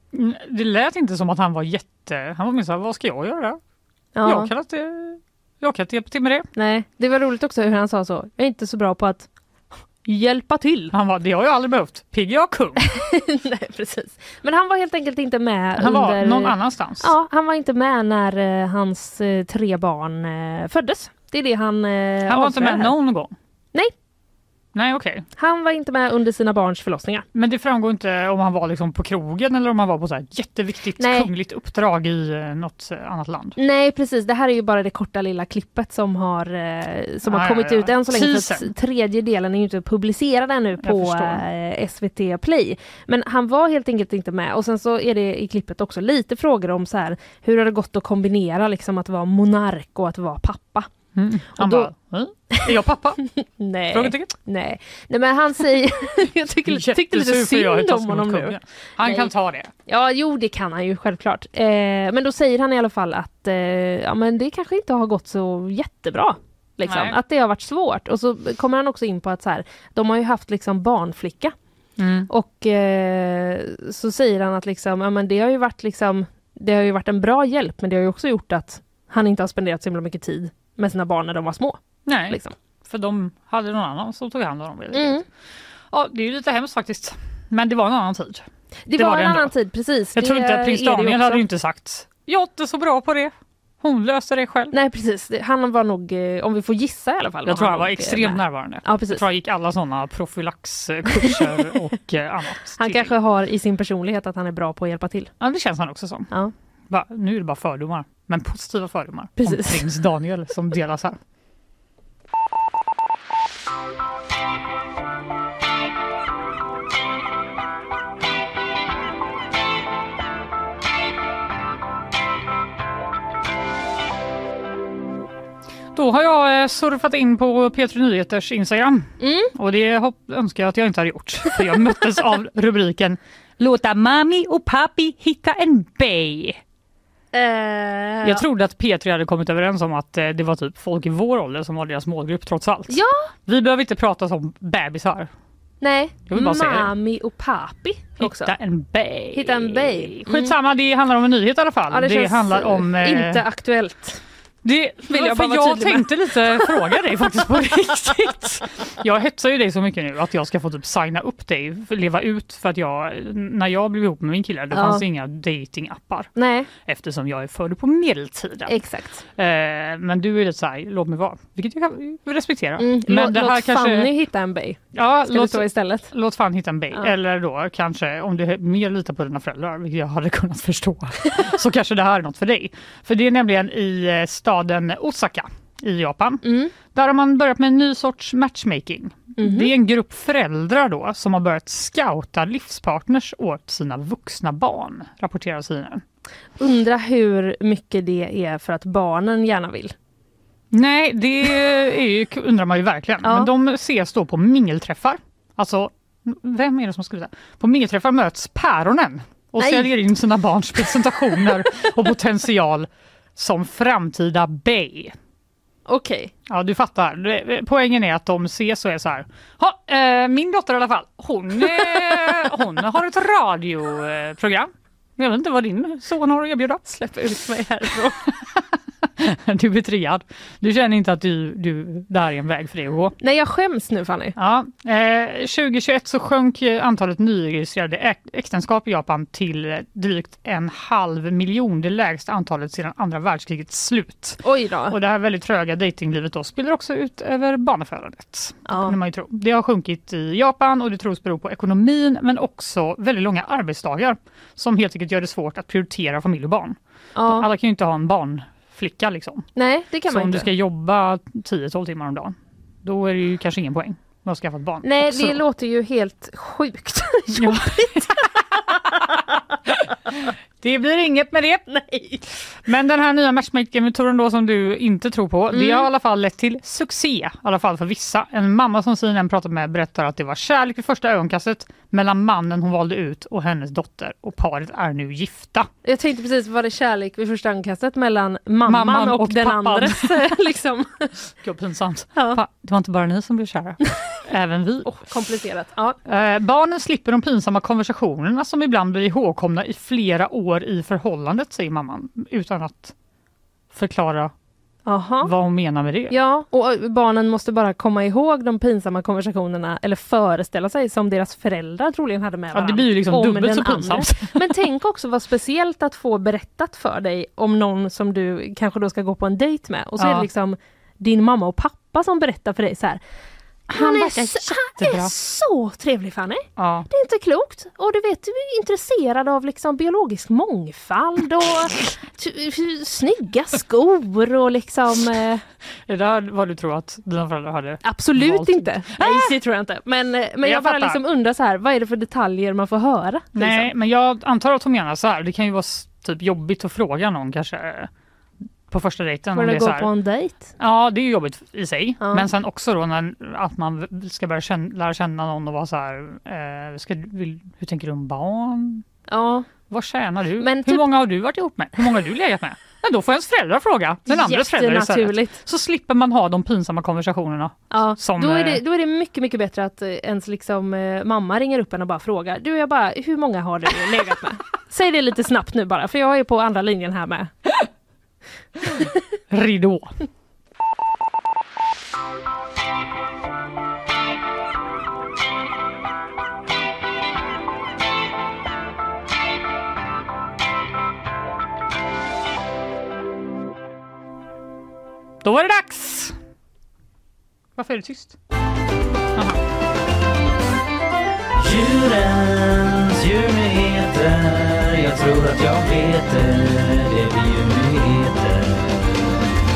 Mm, Det lät inte som att han var jätte... Han var mer såhär, vad ska jag göra? Ja. Jag kan inte... Jag kan inte hjälpa till med det. Nej, det var roligt också hur han sa så. Jag är inte så bra på att hjälpa till. Han var, det har jag aldrig behövt. Pigg jag kung. Nej, precis. Men han var helt enkelt inte med Han var under... någon annanstans. Ja, han var inte med när eh, hans eh, tre barn eh, föddes. Det är det han eh, Han var inte med avslöjar. någon gång. Nej, Nej, okej. han var inte med under sina barns förlossningar. Men det framgår inte om han var liksom på krogen eller om han var på så här jätteviktigt Nej. kungligt uppdrag i eh, något eh, annat land. Nej precis, det här är ju bara det korta lilla klippet som har, eh, som Ah, har ja, kommit ja. ut än så länge. Att tredje delen är ju inte publicerad ännu på SVT Play. Men han var helt enkelt inte med. Och sen så är det i klippet också lite frågor om så här, hur har det gått att kombinera liksom att vara monark och att vara pappa? Mm. Han då- bara, "Eh, är jag pappa? Nej. Frågetecken. Nej. Nej men han säger, jag tycker, tyckte lite synd om honom nu. Han Nej. kan ta det. Ja, jo det kan han ju självklart. Eh, men då säger han i alla fall att eh, ja, men det kanske inte har gått så jättebra. Liksom. Att det har varit svårt. Och så kommer han också in på att så här, de har ju haft liksom barnflicka. Mm. Och eh, så säger han att liksom, ja, men det har ju varit liksom, det har ju varit en bra hjälp men det har ju också gjort att han inte har spenderat så himla mycket tid med sina barn när de var små. Nej, Liksom. för de hade någon annan som tog hand om dem. Mm. Ja, det är ju lite hemskt faktiskt. Men det var en annan tid. Det, var, en ändå. annan tid, precis. Jag tror Det inte att prins det Daniel hade inte sagt jag är inte så bra på det. Hon löste det själv. Nej precis, Det- han var nog, eh, om vi får gissa i alla fall. Jag tror han var nog, eh, extremt med. närvarande. Ja, precis. Jag tror han gick alla sådana profylaxkurser och eh, annat. Han kanske har i sin personlighet att han är bra på att hjälpa till. Ja, det känns han också som. Ja. Va, nu är det bara fördomar, men positiva fördomar. Precis. Om prins Daniel som delas här. Då har jag eh, surfat in på P3 Nyheters Instagram. Mm. Och det önskar jag att jag inte hade gjort. För jag möttes av rubriken Låta mami och papi hitta en bay. Eh, Jag trodde att P3 hade kommit överens om att eh, det var typ folk i vår ålder som var deras målgrupp trots allt. Ja, Vi behöver inte prata om bebisar. nej. Det. Mami och papi också. Hitta en bay. Hitta en bay. Mm. Skitsamma, det handlar om en nyhet i alla fall. Ja, det, känns handlar om... eh, inte aktuellt. Det Vill jag bara jag tydlig med. tänkte lite fråga dig faktiskt på riktigt. Jag hetsar ju dig så mycket nu att jag ska få typ signa upp dig, leva ut för att jag, när jag blev ihop med min kille, det Ja. fanns inga datingappar Nej, eftersom jag är född på medeltiden. exakt. Eh, men du är lite såhär, låt mig vara, vilket jag kan respektera. Mm. Men låt det här låt kanske, Fanny hitta en bay. ja, Ska låt, istället? låt fan hitta en bay. Ja. Eller då kanske, om du mer litar på dina föräldrar, vilket jag hade kunnat förstå, så kanske det här är något för dig. För det är nämligen i eh, staden Osaka i Japan. Mm. Där har man börjat med en ny sorts matchmaking. Mhm. Det är en grupp föräldrar då som har börjat scouta livspartners åt sina vuxna barn, rapporterar CNN. Undra hur mycket det är för att barnen gärna vill. Nej, det är ju, undrar man ju verkligen. Ja. Men de ses då på mingelträffar. Alltså, vem är det som skrivit det? På mingelträffar möts päronen och Nej. säljer in sina barns presentationer och potential som framtida bay. Okej. Ja, du fattar. Poängen är att de ses och är så här. Ha, eh, min dotter i alla fall, hon, eh, hon har ett radioprogram. Jag vet inte vad din son har att erbjuda. Släpp ut mig härifrån. Du är triad. Du känner inte att du, du, det här är en väg för dig att gå. Nej, jag skäms nu Fanny. Ja, eh, 2021 så sjönk antalet nyregistrerade äk- äktenskap i Japan till drygt en halv miljon, det lägsta antalet sedan andra världskrigets slut. Oj då. Och det här väldigt tröga datinglivet då spiller också ut över barnafödandet. Ja. kunde man ju tro. Det har sjunkit i Japan och det tros bero på ekonomin men också väldigt långa arbetsdagar som helt enkelt gör det svårt att prioritera familj och barn. Ja. Alla kan ju inte ha en barnflicka liksom. Nej, det kan Så man om du inte. ska jobba 10-12 timmar om dagen, då är det ju kanske ingen poäng med att skaffa ett barn. Nej, också det låter ju helt sjukt. Ja. Det blir inget med det. Nej. Men den här nya matchmaking-metoden då som du inte tror på, det Mm. har i alla fall lett till succé, i alla fall för vissa. En mamma som CNN pratat med berättar att det var kärlek vid första ögonkastet mellan mannen hon valde ut och hennes dotter och paret är nu gifta. Jag tänkte precis, var det kärlek vid första ögonkastet mellan mamman, Mamman och, och den pappan. andres liksom? Gud pinsamt. Ja. Det var inte bara ni som blev kära, även vi. Oh, komplicerat. Ja. Eh, barnen slipper de pinsamma konversationerna som ibland blir ihågkomna i flera år i förhållandet, säger mamman, utan att förklara Aha. vad hon menar med det. Ja, och barnen måste bara komma ihåg de pinsamma konversationerna eller föreställa sig som deras föräldrar troligen hade med Ja, varandra. det blir ju liksom om dubbelt så pinsamt. Men tänk också vad speciellt att få berättat för dig om någon som du kanske då ska gå på en dejt med och så är Ja. det liksom din mamma och pappa som berättar för dig så här. Han, är, verkar så, han jättebra." är så trevlig Fanny. Ja. Det är inte klokt. Och du vet, du är intresserad av liksom biologisk mångfald och snygga skor och liksom... Eh, Är det vad du tror att dina föräldrar hade? absolut valt? inte. Nej, det tror jag inte. Men, eh, men jag, Jag bara fattar. liksom undrar så här, vad är det för detaljer man får höra? Nej, Liksom? men jag antar att hon menar så här. Det kan ju vara typ jobbigt att fråga någon kanske på första dejten. Får det gå här. på en dejt? Ja, det är ju jobbigt i sig. Ja. Men sen också då när, att man ska börja känna, lära känna någon och vara så här. Eh, ska, vill, hur tänker du om barn? Ja, Vad tjänar du? Men Hur typ- många har du varit ihop med? Hur många har du legat med? Ja, då får ens föräldrar fråga den andres föräldrar istället. Så slipper man ha de pinsamma konversationerna. Ja, Som, då, är det, eh, då är det mycket, mycket bättre att eh, ens liksom, eh, mamma ringer upp en och bara frågar. Du, jag bara, hur många har du legat med? Säg det lite snabbt nu bara, för jag är på andra linjen här med. Ridå. Då var det dags! Varför är du tyst? Djurens djurnyheter Jag tror att jag vet det Det